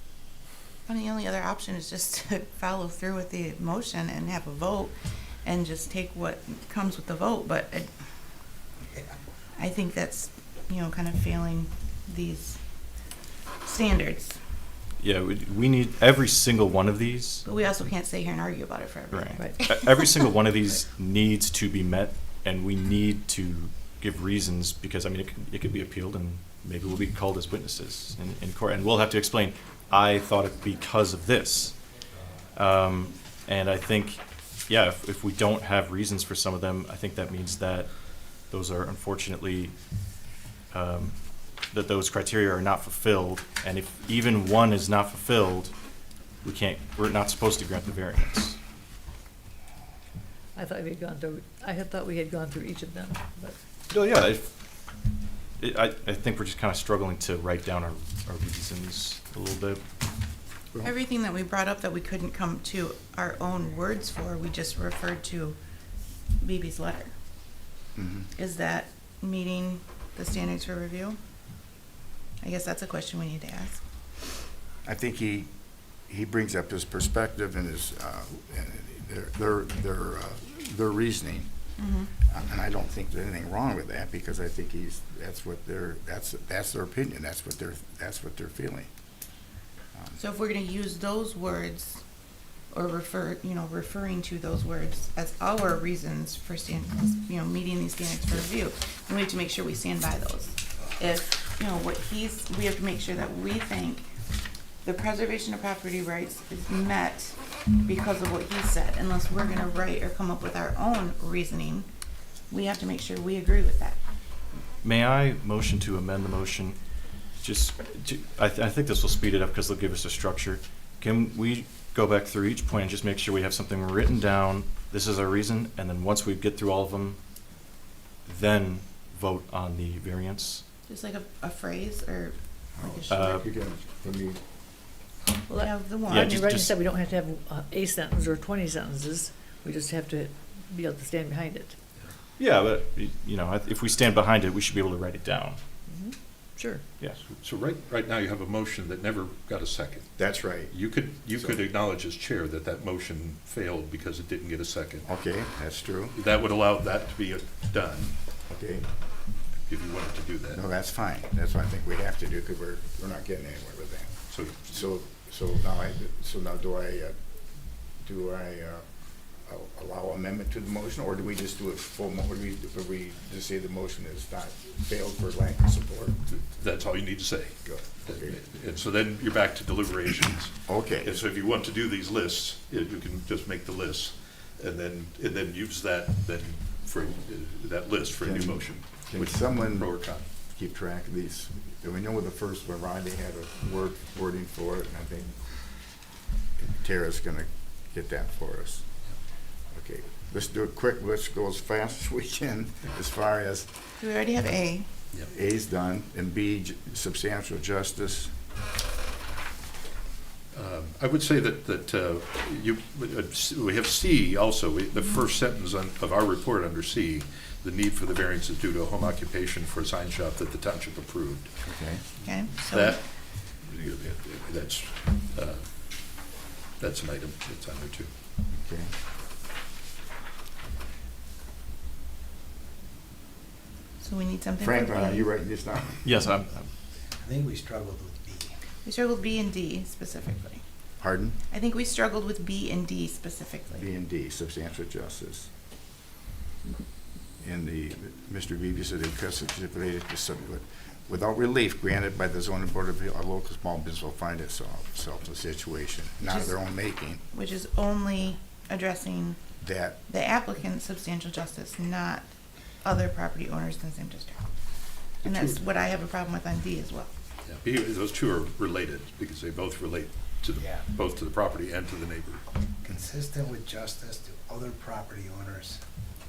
I mean, the only other option is just to follow through with the motion and have a vote and just take what comes with the vote, but it- I think that's, you know, kind of failing these standards. Yeah, we, we need every single one of these. But we also can't stay here and argue about it forever. Right. Right. E- Every single one of these needs to be met, and we need to give reasons because I mean it could, it could be appealed, and maybe we'll be called as witnesses in, in court, and we'll have to explain. I thought it because of this, um, and I think, yeah, if, if we don't have reasons for some of them, I think that means that those are unfortunately um, that those criteria are not fulfilled, and if even one is not fulfilled, we can't. We're not supposed to grant the variance. I thought we had gone through, I had thought we had gone through each of them, but Well, yeah, if, it, I, I think we're just kind of struggling to write down our, our reasons a little bit. Everything that we brought up that we couldn't come to our own words for, we just referred to Beebe's letter. Mm-hmm. Is that meeting the standards for review? I guess that's a question we need to ask. I think he, he brings up his perspective and his, uh, and their, their- their, uh, their reasoning. Um, Mm-hmm. And I don't think there's anything wrong with that, because I think he's, that's what their, that's, that's their opinion, that's what they're, that's what they're feeling. Um, So if we're gonna use those words, or refer, you know, referring to those words as our reasons for stand, you know, meeting these standards for review, then we have to make sure we stand by those. If, you know, what he's, we have to make sure that we think the preservation of property rights is met because of what he said, unless we're gonna write or come up with our own reasoning, we have to make sure we agree with that. May I motion to amend the motion? Just, to- I, th- I think this will speed it up because they'll give us a structure. Can we go back through each point and just make sure we have something written down? This is our reason, and then once we get through all of them, then vote on the variance. Just like a, a phrase or like a Uh, short, we Well, have the one. Yeah, Rodney just- Rodney just- said we don't have to have uh, a sentence or twenty sentences, we just have to be able to stand behind it. Yeah, but, y- you know, if we stand behind it, we should be able to write it down. Mhm. Sure. Yes. So right, right now you have a motion that never got a second. That's right. You could, you could So- acknowledge as chair that that motion failed because it didn't get a second. Okay, that's true, That would allow that to be done okay, if you wanted to do no, that. that's fine, that's what I think we have to do, because we're, we're not getting anywhere with that. So So, so now I, so now do I, uh, do I uh, a- allow amendment to the motion, or do we just do a full, mo- would we, would we just say the motion is not failed for lack of support? that's all you need to say. Go. Okay. And so then you're back to deliberations. Okay, And so if you want to do these lists, you you can just make the list and then, and then use that, then for, uh, that list for a new Can- motion. can which- someone- Pro or con. keep track of these. And we know with the first one, Rodney had a word, wording for it, and I think Tara's gonna get that for us. Okay, let's do it quick, let's go as fast as we can as far as Do we already have A? A's done, and B, j- substantial justice. Um, I would say that, that uh, you, uh, we have C also, we- the first sentence on- of our report under C, the need for the variance is due to a home occupation for a sign shop that the township approved. Okay. Okay, so. That, that's, uh, that's an item that's on there too. Okay. So we need something. Frank, for are B. you writing this down? Yes, I'm, I'm- I think we struggled with B. We struggled B and D specifically. Pardon? I think we struggled with B and D specifically. B and D, substantial justice. And the, Mr. Beebe said the request is stipulated to some, without relief granted by the zoning board of, appeal, a local small business will find itself, itself in a situation, not of their own making, Which is only addressing that, the applicant's substantial justice, not other property owners in the same district. And that's what I have a problem with on D as well. Yeah, B- Those two are related because they both relate to, the- Yeah. both to the property and to the neighbor. Consistent with justice to other property owners.